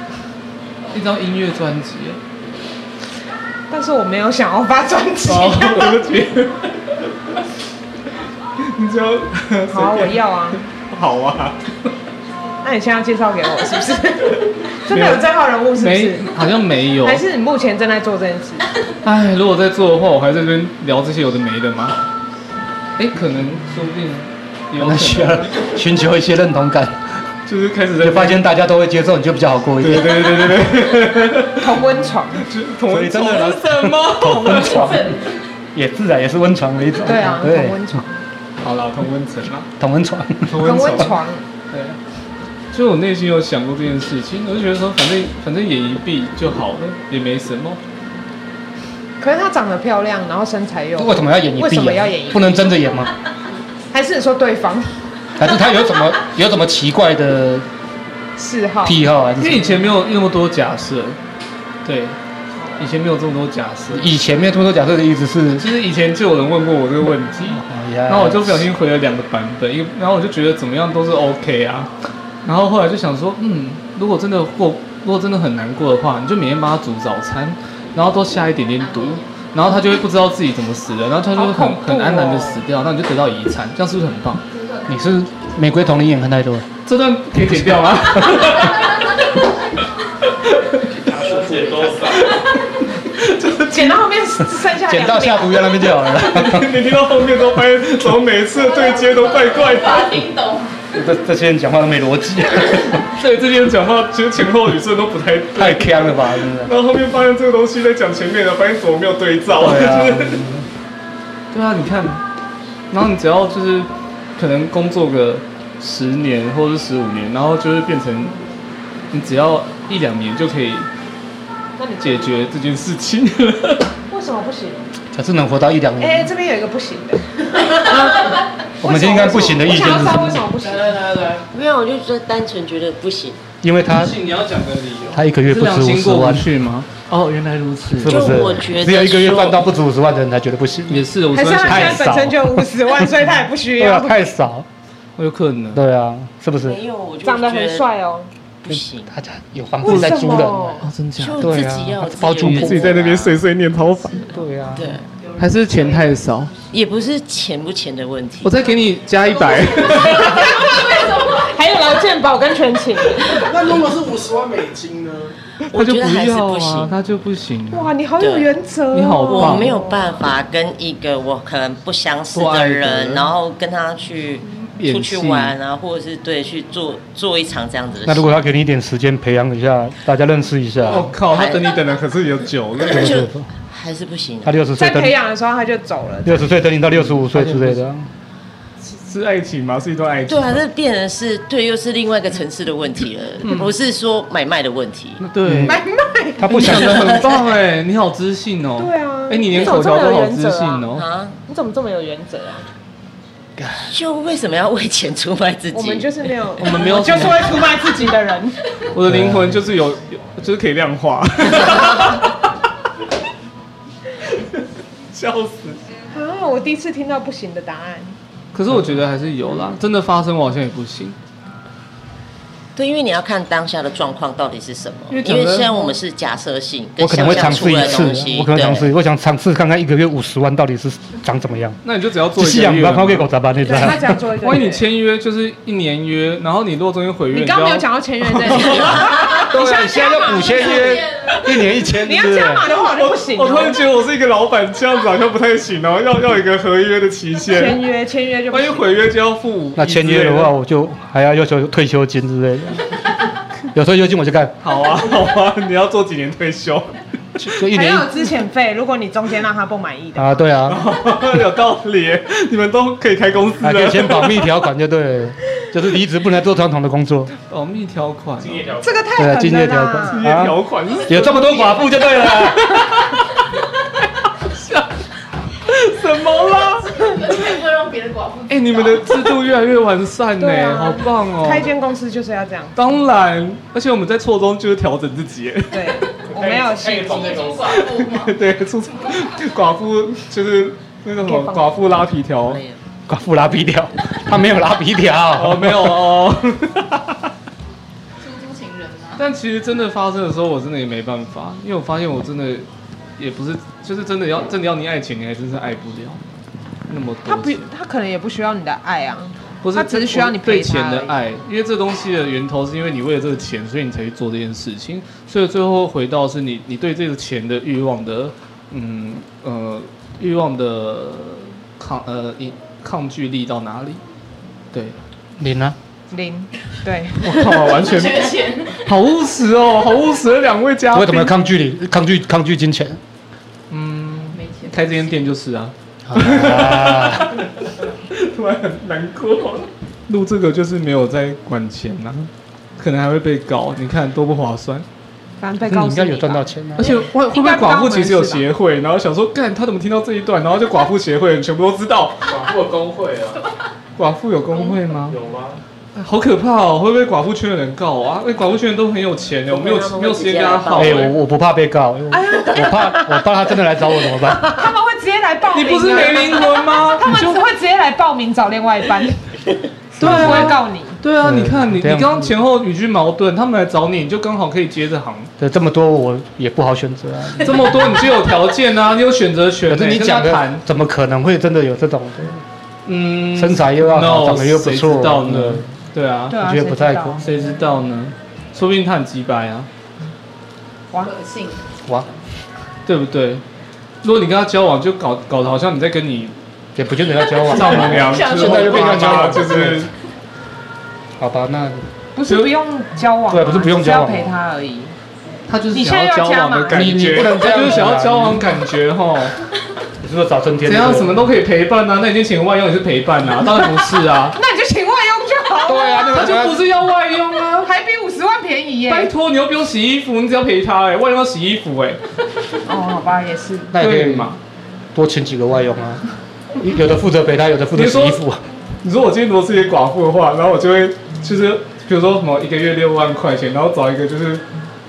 一张音乐专辑欸。但是我没有想要发专辑。啊好，我就觉 得，你只要好啊，我要啊。 好啊，那你现在要介绍给我是不是？真的有这号人物是不没是？好像没有还。是你目前正在做这件事？哎，如果在做的话，我还在这边聊这些有的没的吗？哎，可能说不定有可可能能需要寻求一些认同感，就是开始在就发现大家都会接受，你就比较好过一对点。对对对 对，同温床，就是同所以真的是什 同么？温床，也自然也是温床的一种。对啊，同温床，好啦，同温层啦，同 温床。同同温温层。床，对，就我内心有想过这件事情，我就觉得说，反正反正眼一闭就好了，也没什么。可是她长得漂亮，然后身材又……为什么要演一为什闭么啊要演一？不能睁着眼吗？还是你说对方还是他有什么 有什么奇怪的嗜好？癖好还是因什为以么？前没有那么多假设，对，以前没有这么多假设。以前面这么多假设的意思是，其实以前就有人问过我这个问题，哎呀然后我就不小心回了两个版本，一个，然后我就觉得怎么样都是 OK 啊。然后后来就想说，嗯，如果真的过，如果真的很难过的话，你就每天帮他煮早餐，然后多下一点点毒，然后他就会不知道自己怎么死的，然后他就会很、好恐怖哦很安然的死掉，那你就得到遗产，这样是不是很棒？你是玫瑰同龄眼看太多了，这段可以剪掉 吗？而且都少，剪到后面剩下剪到两下秒，毒药那边就好 了啦。 你听到后面都发现，怎么每次的 对接都怪怪的？他听懂，这这些人讲话都没逻 辑，对，这边讲话其实前后语顺都不太对。太坑了吧，真的。然后后面发现这个东西在讲前面的，发现怎么没有对照？对啊，对啊，你看，然后你只要就是可能工作个十年或者十五年，然后就是变成你只要一两年就可以那你解决这件事 情。为什么不行？可是能活到一两哎、年，这边有一个不行的。我们今天看不行的意见我想要知是什道为么什？么不行？没有，我就觉得单纯觉得不行。因为他你要讲的理由他一个月不止五十过万，不是去吗？哦，原来如此，不就是我觉得？说只有一个月办到不止五十万的人才觉得不行，也是，我还突是然他想现在本身就五十万，所以他也不需 对啊，要。太少。我有可能。对啊，是不是？没有，我就长得觉很帅哦，不行，他家有房子在租人为呢，哦，真假？就对自啊己要有包的住欲你望自己碎念，超烦。对啊，对，还是钱太少？也不是钱不钱的问题我。再给你加一百。还有劳健保跟全勤。那如果是五十万美金呢？ 我他就觉得还是要不啊，行。他就不行啊、哇，你好有原则、哦。啊你好棒我没有办法跟一个我可能不相识不爱的的人，然后跟他去演出去戏玩啊，或者是对去做做一场这样子的事。那如果他给你一点时间培养一下，大家认识一下，我、哦靠，他等你等了，可是有久了。就对对还是不行他啊，六十岁在等培养的时候他就走了，六十岁等你到六十五岁之类的啊，是爱情吗？是一段爱情对啊，这变成是对，又是另外一个层次的问题了，不是说买卖的问题。对，买卖。他不你想讲的很棒哎，你好知性哦。对啊哎，你连口条都好知性你怎么这么有哦。啊，你怎么这么有原则啊？就为什么要为钱出卖自己？我们就是没有，我们没有就是会出卖自己的 人。我的灵魂就是有，有就是可以量 化。笑死！啊，我第一次听到不行的答案。可是我觉得还是有啦，真的发生我好像也不行。对，因为你要看当下的状况到底是什么，因为因讲得为现在我们是假设性跟我可能会想象尝出试来一的次啊东西，，我可能尝试，对。我想尝试看看一个月五十万到底是长怎么样。那你就只要做一一夕个两月把嘛抛给狗杂吧，你知对道他吗？讲做一个月，万一你签约就是一年约，然后你如果中间毁约，你刚刚没有讲到签约这件事， 对啊，现在就补签约，一年一千，你对要不对加？码的话我就不行我突然哦。觉得我是一个老板，这样子好像不太行哦，要要有一个合约的期签限。约签约就不万一行，毁约就要付五亿那签约的话，我就还要要求退休金之类的。 有退休金我就干，好啊好啊，你要做几年退休？ 就一还年要有一资遣费，如果你中间让他不满意的啊，对啊，有道理，欸你们都可以开公司啊，就了。签保密条款就对了，就是离职不能做传统的工作，保密条款，敬业条这个太对啊，狠敬了业条款啦！业啊，条款是有这么多寡妇就对了。什么啦？而且不能让别的寡妇。哎、你们的制度越来越完善呢、对啊好棒哦、开一间公司就是要这样，当然，而且我们在错中就是调整自 己。对，我没有可以信放在公司，寡妇吗？对，出寡妇就是那个什么寡妇拉皮条。寡妇拉皮条，他没有拉皮条，哦，没有。哦。出租情人啊，但其实真的发生的时候，我真的也没办法，因为我发现我真的也不是，就是真的要真的要你爱情，你还真是爱不了那么多。他不，他可能也不需要你的爱啊，不是，他只是需要你对陪他钱的而已爱，因为这东西的源头是因为你为了这个钱，所以你才去做这件事情，所以最后回到是你你对这个钱的欲望的，嗯呃欲望的抗呃一抗拒力到哪里？对，你呢？零，对，我靠，完 全缺钱，好务实哦，好务实的两位嘉为宾什。么抗拒你？抗拒抗拒金钱？嗯，没钱。开这间店就是 啊， 啊，突然很难过。录这个就是没有在管钱呐、可能还会被告，你看多不划算。反正被告你诉应该有赚吧到钱啊而。且会会不会应该不寡关我妇们其实有的事吧协会，然后想说，干他怎么听到这一段，然后就寡妇协会全部都知道。 寡妇的工会啊，寡妇有工会吗？有吗？哎好可怕哦！会不会寡妇圈的人告我啊？那寡妇圈的人都很有钱的，我啊没有他们会没有时间跟他耗。哎、我我不怕被告，哎我哎我怕我怕他真的来找我怎么办？他们会直接来报你名，不是没灵魂 吗？他你们只就会直接来报名找另外一班， 对不会啊，告你。对啊！你看你你对啊刚刚前后语句矛盾，他们来找你，你就刚好可以接着行。对，这么多我也不好选择啊。这么多你就有条件啊，你有选择权欸。可是你跟讲他谈的，怎么可能会真的有这种的？嗯，身材又要好 no，长得又不错谁知道呢嗯？对啊，对啊，我觉得不太可谁知谁知道呢？说不定他很鸡掰啊。可信，哇，对不对？如果你跟他交往，就搞搞得好像你在跟你也不见得要交往。丈母娘，像就是现在就爸变妈成交往就是好吧，那道不是不用交往啊，对不是不用交往只是要陪他而已。他就是你想现在交要加往的码感你觉，你不能这他样就是想要子啊交往感觉哈， 你是不是找春天怎的？样什么都可以陪伴啊？那你就请万用也是陪伴啊？当然不是 啊，那你就请外佣就好，对啊，那他个就不是要外用 啊。还比五十万便宜拜耶。托，你又不用洗衣服，你只要陪他哎、万用要洗衣服哎、哦，好吧，也是。那也可对以嘛？多请几个外佣啊，有的负责陪他，有的负责洗衣服。啊你说我今天如果是一个寡妇的话，然后我就会就是比如说什么一个月六万块钱，然后找一个就是